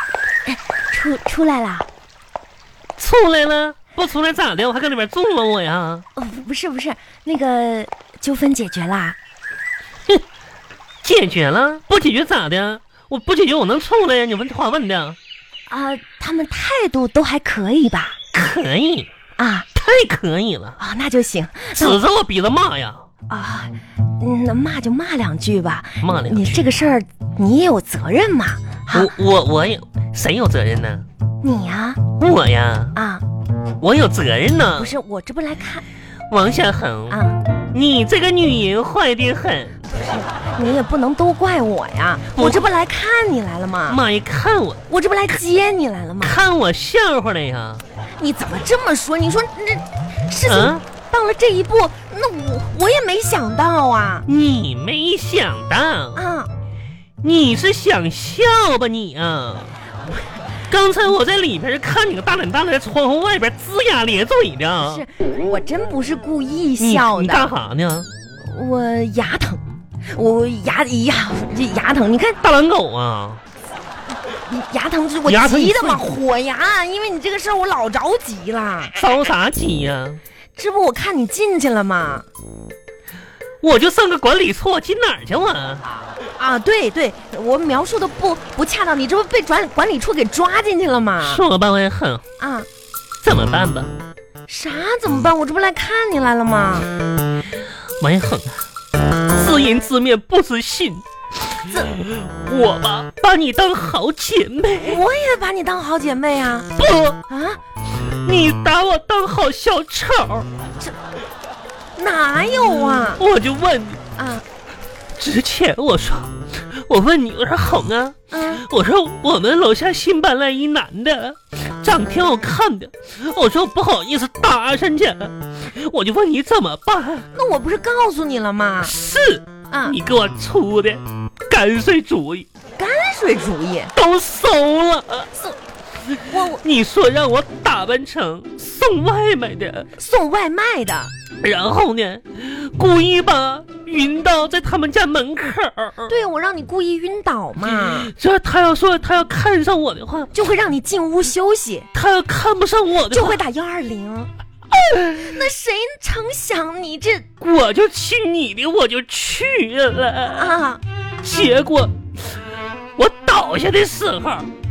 出出来啦？出来了，不出来咋的？我还搁里边纵了我呀？哦，不不是不是，那个纠纷解决啦？解决了，不解决咋的？我不解决我能出来呀？你问话问的啊、他们态度都还可以吧？可以，啊太可以了，啊、那就行。指着我鼻子骂呀，啊，嗯那骂就骂两句吧。骂两你句这个事儿你也有责任嘛？哈、我我我有谁有责任呢？你呀我呀，啊我有责任呢不。是我这不来看王小恒，啊，你这个女人坏的很。你也不能都怪我呀。不我这不来看你来了吗？妈呀，看我我这不来接你来了吗？看我笑话了呀！你怎么这么说？你说这事情嗯到了这一步，那我我也没想到啊你没想到，啊！你是想笑吧你啊？刚才我在里边看你个大脸蛋子在窗户外边龇牙咧嘴的，是我真不是故意你笑你干的，啥呢？我牙疼，我牙呀这牙疼，你看大狼狗啊！牙疼是我牙疼急的嘛，你火牙，因为你这个事儿我老着急了，着啥急呀、这不我看你进去了吗？我就剩个管理处，我进哪儿去我？啊，对对，我描述的不不恰当，你这不被转管理处给抓进去了吗？说我半天哼，啊，怎么办吧？啥怎么办？我这不来看你来了吗？蛮横啊！知人知面不知心，这我吧把你当好姐妹，我也把你当好姐妹啊！不，啊，你把我当好小丑，哪有啊？我就问你，啊之前我说，我问你，我说红啊，啊我说我们楼下新搬来一男的，长挺好看的，我说我不好意思搭讪去，我就问你怎么办？那我不是告诉你了吗？是啊，你给我出的干脆主意，泔水主义，都馊了。送我我你说让我打扮成送外卖的，送外卖的，然后呢，故意吧晕倒在他们家门口。，对我让你故意晕倒 嘛，这他要说他要看上我的话，就会让你进屋休息，他要看不上我的就话会，打幺二零。哦那谁成想你这我就去你的，我就去了。啊？结果我倒下的时候，